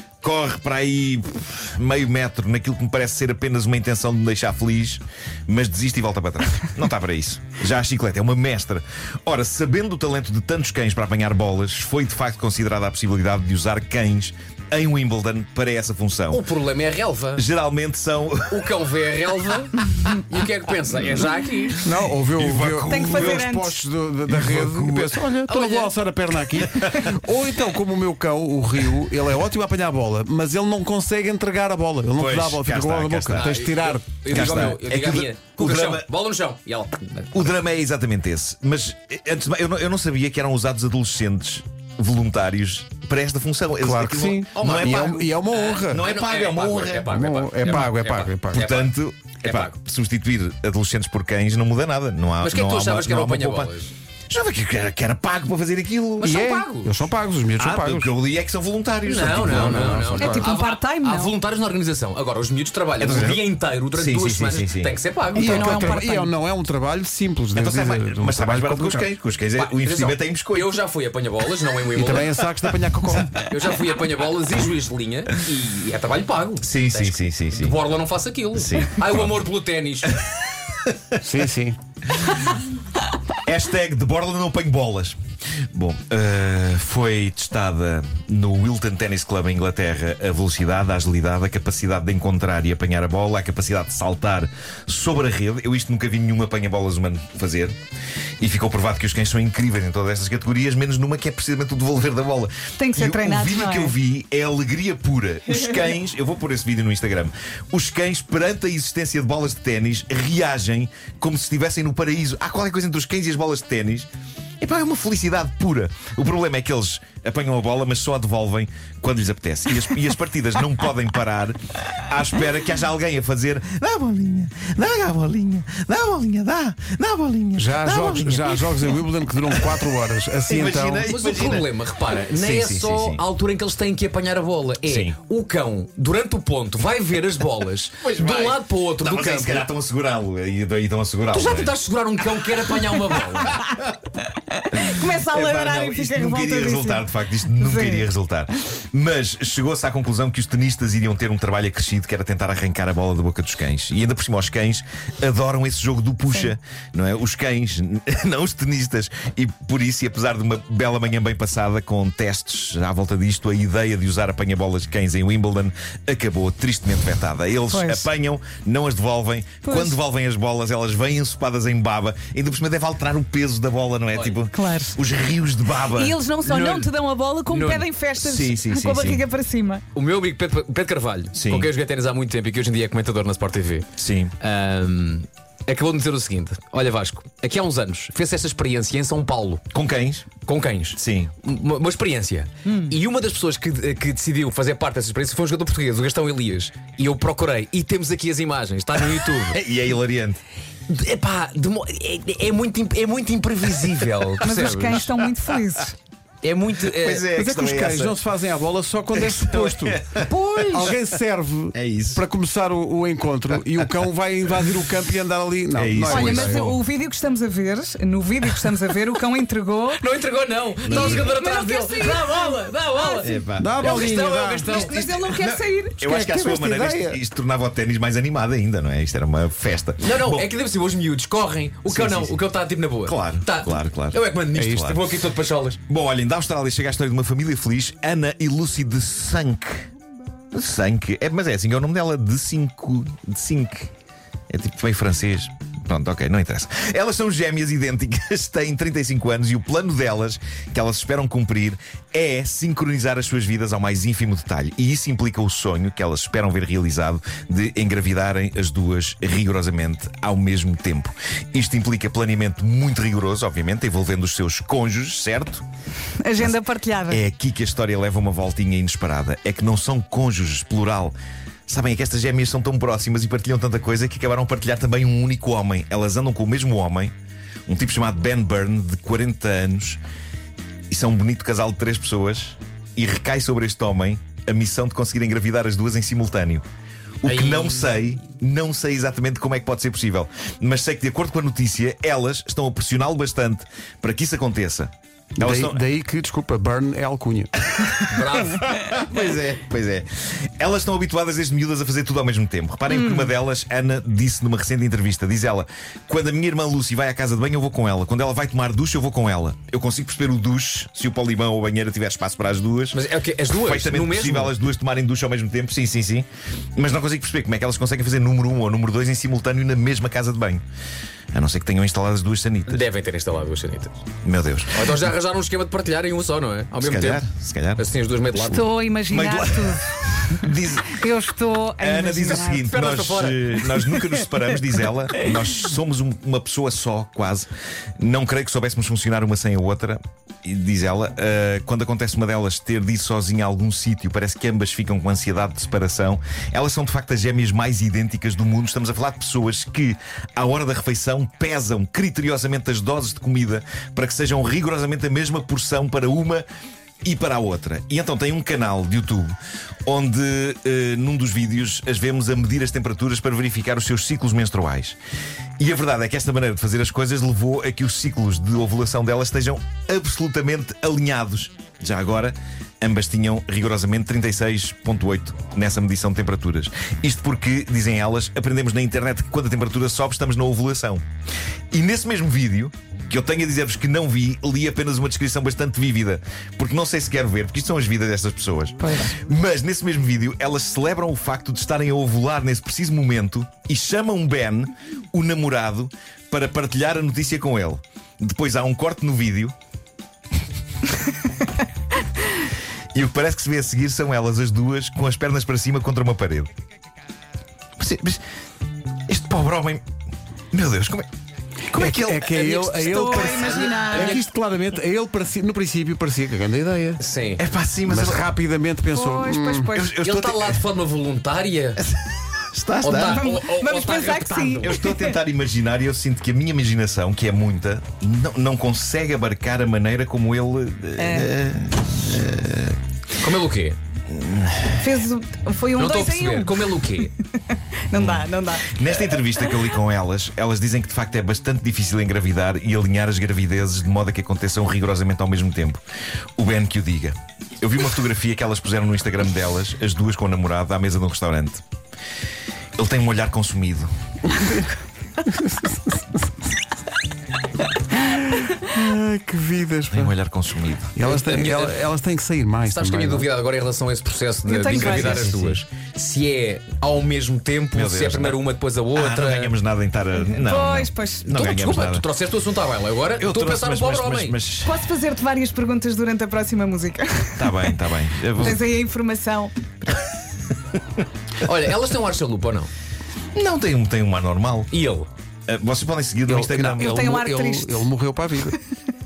corre para aí pff, meio metro naquilo que me parece ser apenas uma intenção de me deixar feliz, mas desiste e volta para trás. Não está para isso. Já a chiclete é uma mestra. Ora, sabendo o talento de tantos cães para apanhar bolas, foi de facto considerada a possibilidade de usar cães em Wimbledon para essa O função. problema é a relva. Geralmente são. O cão vê a relva e o que é que pensa? É já aqui. Não, ouviu, ouviu, Tem que fazer ouviu os antes. postos do- da, da rede e pensa, olha, estou a Olha. alçar a perna aqui. Ou então, como o meu cão, o Rio, ele é ótimo a apanhar a bola, mas ele não consegue entregar a bola. Ele não Pois, te dá a bola, cá fica com a bola está, na cá boca. está. Tens de tirar. Eu digo está. ao meu, eu É digo à que o minha. dra- Com o o chão, drama- bola no chão. E ela. O drama é exatamente esse. Mas eh, antes de mais, eu não, eu não sabia que eram usados adolescentes voluntários para esta função. Eles- Claro que aquilo sim. Não, não é e, é, pago. um- e é uma honra. Não é pago, é uma honra. É pago, é pago. É pago, é pago, é pago. Portanto, É epá, pago. substituir adolescentes por cães não muda nada. Não há, Mas o que é que não tu há achavas uma- que era o não há uma poupa- apanha-bolas? Achava que era, que era pago para fazer aquilo. Mas E são é, pagos. Eles são pagos, os miúdos Ah, são pelo pagos. que eu li é que são voluntários. são Não, tipo- não, não, não. são É tipo Há- um part-time, Há não? voluntários na organização. Agora, os miúdos trabalham Então, o dia inteiro, durante Sim, duas sim, sim, semanas, sim, sim. tem que ser pago. Então não é um Então, part-time. E não é um trabalho simples. Então, devo sai mais- dizer, um mas está mais trabalho barato que os complicado. cães. Com os cães é- Pá, o investimento atenção, é em biscoito. Eu já fui apanha-bolas, não em E Wimbledon. também é sacos de apanhar cocó. Eu já fui apanha-bolas e juiz de linha e é trabalho pago. Sim, sim, sim, sim, De sim. borla não faço aquilo. Sim. Ai, o amor pelo ténis. Sim, sim. Hashtag de borla não apanho bolas. Bom, eh, foi testada no Wilton Tennis Club em Inglaterra a velocidade, a agilidade, a capacidade de encontrar e apanhar a bola, a capacidade de saltar sobre a rede. Eu isto nunca vi nenhum apanha-bolas humano fazer. E ficou provado que os cães são incríveis em todas estas categorias, menos numa que é precisamente o devolver da bola. Tem que ser E o- treinado, O vídeo não que é? eu vi é alegria pura. Os cães, eu vou pôr esse vídeo no Instagram. Os cães, perante a existência de bolas de ténis, reagem como se estivessem no paraíso. Há qualquer coisa entre os cães e as bolas de ténis. Epá, é uma felicidade pura. O problema é que eles apanham a bola, mas só a devolvem quando lhes apetece. E as, e as partidas não podem parar à espera que haja alguém a fazer. Dá a bolinha, dá a bolinha, dá a bolinha, dá, dá a bolinha. Já há dá a jogos, bolinha." já há jogos em Wimbledon que duram 4 horas. Assim então. Imaginei. Mas o Imagina. problema, repara, não Sim, é sim, só sim, sim. a altura em que eles têm que apanhar a bola. É Sim. o cão, durante o ponto, vai ver as bolas de um lado para o outro Não, do mas é aí, campo. se calhar estão a segurá-lo. E, e estão a segurá-lo. Tu já não é? tentaste segurar um cão que quer apanhar uma bola? Começa a Epá, ladrar É não, e isto fica nunca iria revoltadíssimo. resultar, de facto, isto nunca Sim. iria resultar. Mas chegou-se à conclusão que os tenistas iriam ter um trabalho acrescido que era tentar arrancar a bola da boca dos cães. E ainda por cima, os cães adoram esse jogo do puxa, não é? Os cães, não os tenistas. E por isso, e apesar de uma bela manhã bem passada com testes à volta disto, a ideia de usar apanha-bolas de cães em Wimbledon acabou tristemente vetada. Eles Pois. apanham, não as devolvem. Pois. Quando devolvem as bolas, elas vêm ensopadas em baba. Ainda por cima, deve alterar o peso da bola, não é? Tipo, Claro. os rios de baba. E eles não só não Nuno. te dão a bola, como Nuno. pedem festas Sim, sim, com sim, a sim. barriga para cima. O meu amigo Pedro, Pedro Carvalho, Sim. com quem eu joguei ténis há muito tempo e que hoje em dia é comentador na Sport TV, Sim. ahm, acabou de dizer o seguinte: Olha, Vasco, aqui há uns anos fez esta experiência em São Paulo Com cães? com cães. Sim. Uma, uma experiência. Hum. E uma das pessoas que, que decidiu fazer parte dessa experiência foi um jogador português, o Gastão Elias. E eu procurei, e temos aqui as imagens, está no YouTube. E é hilariante. De- Epá, demo- é, é muito, imp- é muito imprevisível. Mas os percebes? cães estão muito felizes. É muito. é- Mas é que os cães não se fazem à bola só quando é suposto. Pois! Alguém serve É isso. para começar o, o encontro e o cão vai invadir o campo e andar ali. Não, É isso, não Olha, Pois, mas é. o vídeo que estamos a ver, no vídeo que estamos a ver, o cão entregou. Não entregou, não. Está o jogador Mas atrás não quer dele. sair. Dá a bola, dá a bola. Dá a É bolinha, o Gastão, é o dá. Gastão. Mas ele não quer sair. Eu acho que à Quem teve sua esta maneira isto, ideia? isto tornava o ténis mais animado ainda, não é? Isto era uma festa. Não, não, Bom, é que deve ser os miúdos, correm. O cão Sim, não, sim, sim. o cão está tipo na boa. Claro, Tá. claro, claro. Eu é que mando nisto, É isto, claro. claro. vou aqui todo para cholas. Bom, olhem, da Austrália chega a história de uma família feliz, Ana e Lucy de Sank. Sank, é, mas é assim, é o nome dela de 5. De 5. É tipo meio francês. Pronto, ok, não interessa. Elas são gêmeas idênticas, têm 35 anos e o plano delas, que elas esperam cumprir, é sincronizar as suas vidas ao mais ínfimo detalhe. E isso implica o sonho que elas esperam ver realizado de engravidarem as duas rigorosamente ao mesmo tempo. Isto implica planeamento muito rigoroso, obviamente, envolvendo os seus cônjuges, certo? Agenda partilhada. É aqui que a história leva uma voltinha inesperada. É que não são cônjuges, plural. Sabem, é que estas gêmeas são tão próximas e partilham tanta coisa que acabaram a partilhar também um único homem. Elas andam com o mesmo homem, um tipo chamado Ben Byrne, de 40 anos, e são um bonito casal de três pessoas. E recai sobre este homem a missão de conseguir engravidar as duas em simultâneo. O que Ai. não sei, não sei exatamente como é que pode ser possível. Mas sei que, de acordo com a notícia, elas estão a pressioná-lo bastante para que isso aconteça. Elas Daí, estão- daí que, desculpa, burn é alcunha. Bravo. Pois é, pois é. Elas estão habituadas desde miúdas a fazer tudo ao mesmo tempo. Reparem Hum. que uma delas, Ana, disse numa recente entrevista: diz ela, quando a minha irmã Lucy vai à casa de banho, eu vou com ela. Quando ela vai tomar ducha, eu vou com ela. Eu consigo perceber o duche se o polimão ou a banheira tiver espaço para as duas. Mas é o quê? As duas? Perfeitamente No mesmo? possível elas duas tomarem ducha ao mesmo tempo, sim, sim, sim. Mas não consigo perceber como é que elas conseguem fazer número um ou número dois em simultâneo na mesma casa de banho. A não ser que tenham instalado as duas sanitas. Devem ter instalado as sanitas. Meu Deus. Ou então já arranjaram um esquema de partilhar em um só, não é? Ao Se mesmo calhar, tempo. se calhar. Assim as duas meio de lado. Estou a Meio imaginar de lado. tudo. Diz, Eu estou a A Ana imaginar. diz o seguinte: Pernas nós, para fora. eh, nós nunca nos separamos, diz ela. Nós somos um- uma pessoa só, quase. Não creio que soubéssemos funcionar uma sem a outra. E diz ela, eh, quando acontece uma delas ter de ir sozinha a algum sítio, parece que ambas ficam com ansiedade de separação. Elas são de facto as gêmeas mais idênticas do mundo. Estamos a falar de pessoas que, à hora da refeição, pesam criteriosamente as doses de comida para que sejam rigorosamente a mesma porção para uma e para a outra. E então tem um canal de YouTube onde, eh, num dos vídeos, as vemos a medir as temperaturas para verificar os seus ciclos menstruais. E a verdade é que esta maneira de fazer as coisas levou a que os ciclos de ovulação delas estejam absolutamente alinhados. Já agora, ambas tinham rigorosamente 36,8 nessa medição de temperaturas. Isto porque, dizem elas, aprendemos na internet que quando a temperatura sobe, estamos na ovulação. E nesse mesmo vídeo, que eu tenho a dizer-vos que não vi, li apenas uma descrição bastante vívida, porque não sei se quero ver, porque isto são as vidas destas pessoas. Mas nesse mesmo vídeo, elas celebram o facto de estarem a ovular nesse preciso momento e chamam Ben, o namorado, para partilhar a notícia com ele. Depois há um corte no vídeo. E o que parece que se vê a seguir são elas as duas com as pernas para cima contra uma parede. Mas, mas este pobre homem. Meu Deus, como é, como é que ele. É que a ele, a ele Estou a parecia- imaginar. É que isto claramente, a ele parecia, no princípio parecia que é a grande ideia. Sim. É para cima, Mas rapidamente pensou. "Hum, Pois, pois, Eu, pois. eu Ele estou está a É te- lá de forma voluntária? Está, Ou está. tá- ou- ou- Vamos ou tá pensar que sim. raptado? Eu estou a tentar imaginar e eu sinto que a minha imaginação, que é muita, não, não consegue abarcar a maneira como ele. eh, Como ele o quê? Fez o- Foi um não estou a dois em perceber. um. Como ele o quê? Não dá, não dá. Nesta entrevista que eu li com elas, elas dizem que de facto é bastante difícil engravidar e alinhar as gravidezes de modo a que aconteçam rigorosamente ao mesmo tempo. O Ben que o diga. Eu vi uma fotografia que elas puseram no Instagram delas, as duas com o namorado, à mesa de um restaurante. Ele tem um olhar consumido. Ah, que vidas, Tem um pá. olhar consumido. Elas A têm, minha- elas, elas têm que sair mais. Sabes que a também, não minha é? dúvida agora é em relação a esse processo de, Eu tenho de engravidar várias. as duas. Se é ao mesmo tempo, Meu se é Deus, primeiro não. uma, depois a Ah, não outra. ganhamos nada em estar a. Não, Pois, não. pois. Não Então, ganhamos desculpa, nada. tu trouxeste o assunto à baila. Agora estou a trouxe, pensar no mas- pobre mas- homem. Mas Posso fazer-te várias perguntas durante a próxima música? está Tá bem, está bem. Eu vou- Tens aí a informação. Olha, elas têm um ar chalupa ou não? Não tem, um- tem uma normal. E ele? Ah, Vocês podem seguir no Ele- Instagram. não, Ele tem um mo- ar triste. ele morreu para a vida.